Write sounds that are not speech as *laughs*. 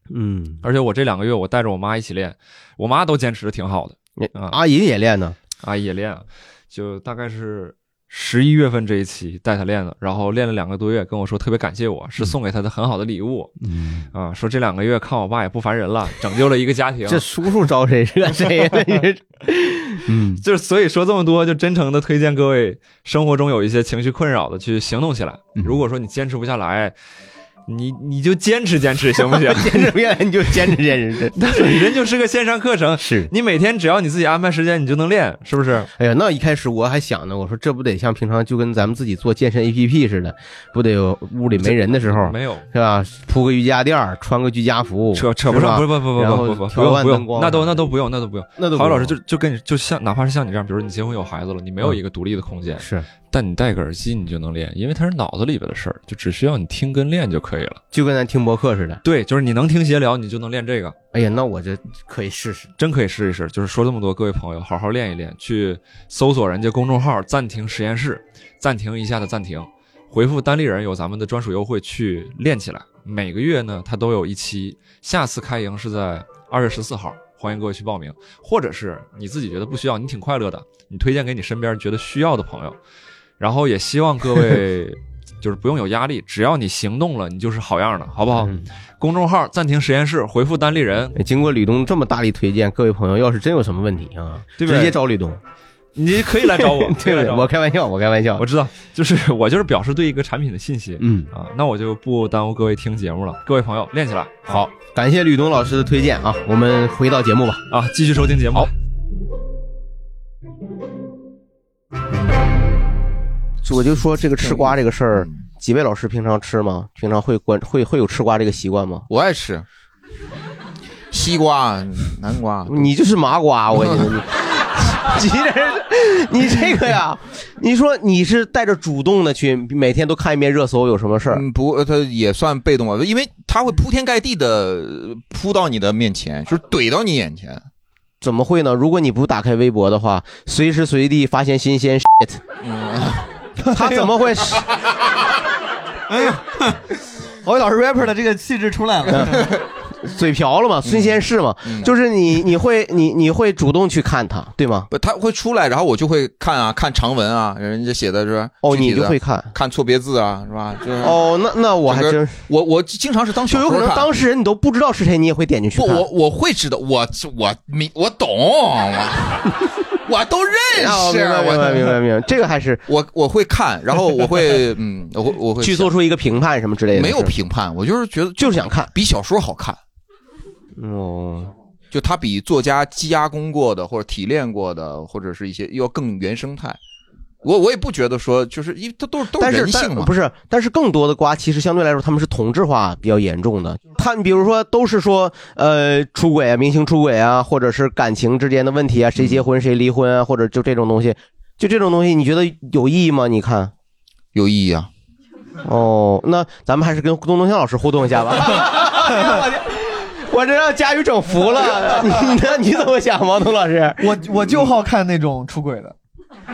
嗯，而且我这两个月我带着我妈一起练，我妈都坚持的挺好的。啊、阿姨也练呢，阿姨也练，就大概是十一月份这一期带她练的，然后练了两个多月，跟我说特别感谢我，是送给她的很好的礼物。嗯啊，说这两个月看我爸也不烦人了，拯救了一个家庭。这叔叔招谁惹谁了？你这嗯，？就是所以说这么多，就真诚的推荐各位生活中有一些情绪困扰的去行动起来。如果说你坚持不下来，你你就坚持坚持，行不行 *laughs* 坚持不下来你就坚持坚 *laughs* 持。它本身就是个线上课程，是你每天只要你自己安排时间，你就能练，是不是？哎呀，那一开始我还想呢，我说这不得像平常就跟咱们自己做健身 APP 似的，不得有屋里没人的时候，没有是吧？铺个瑜伽垫儿，穿个居家服，扯扯不上，不不不不不不不，不调用暗不灯用，光，啊那都那都不用，那都不用。那都不郝宇老用师就就跟你就像，哪怕是像你这样，比如你结婚有孩子了，你没有嗯一个独立的空间，是，但你戴个耳机你就能练，因为它是脑子里边的事儿，就只需要你听跟练就可以了。就跟咱听播客似的。对，就是你能听闲聊，你就能练这个。哎呀，那我这可以试试，真可以试一试。就是说这么多，各位朋友，好好练一练，去搜索人家公众号“暂停实验室”，暂停一下的暂停，回复单立人有咱们的专属优惠去练起来。每个月呢，它都有一期，下次开营是在二月十四号，欢迎各位去报名。或者是你自己觉得不需要，你挺快乐的，你推荐给你身边觉得需要的朋友。然后也希望各位 *laughs* 就是不用有压力，只要你行动了，你就是好样的，好不好？公众号暂停实验室，回复单立人，嗯哎经过吕东这么大力推荐，各位朋友要是真有什么问题啊，对直不对接找吕东。你可以来找 *laughs* 我，可以对不来对？找我开玩笑，我开玩笑，我知道，就是 *laughs* 我就是表示对一个产品的信心。嗯啊，那我就不耽误各位听节目了，各位朋友练起来。好，感谢吕东老师的推荐啊，我们回到节目吧。啊，继续收听节目。好，我就说这个吃瓜这个事儿，几位老师平常吃吗？平常会关会会有吃瓜这个习惯吗？我爱吃，西瓜、南瓜，你就是麻瓜，我觉得 *laughs* 你。急人，你这个呀，你说你是带着主动的去，每天都看一遍热搜有什么事儿？嗯，不，呃它也算被动吧，因为它会铺天盖地的扑到你的面前，就是怼到你眼前。啊怎么会呢？如果你不打开微博的话，随时随地发现新鲜 shit，他嗯怎么会？ *laughs* 哎呀，侯宇老师 rapper 的这个气质出来了。嘴瓢嗯了嘛，新鲜事嘛，就是你你会你你会主动去看它，对吗？不，他会出来，然后我就会看啊，看长文啊，人家写的是哦具体的你就会看看错别字啊，是吧？就是哦，那那我还整个真我我经常是当就有可能当事人你都不知道是谁，你也会点进去不，看。我我会知道，我我明我懂，我我都认哦识，啊明白明白明白明白，这个还是 *laughs* 我我会看，然后我会嗯，我会我会去做出一个评判什么之类的。没有是吧评判，我就是觉得就是想看，比小说好看。哦，就它比作家加工过的或者提炼过的，或者是一些要更原生态。我我也不觉得说，就是因为它都是都但是人性嘛，但不是，但是更多的瓜其实相对来说他们是同质化比较严重的。他你比如说都是说呃出轨啊，明星出轨啊，或者是感情之间的问题啊，谁结嗯婚谁离婚啊，或者就这种东西，就这种东西，你觉得有意义吗？你看有意义啊。哦，那咱们还是跟东东强老师互动一 *laughs* 下吧。我这让佳宇整服了， *laughs* 你那你怎么想，王东老师？我我就好看那种出轨的。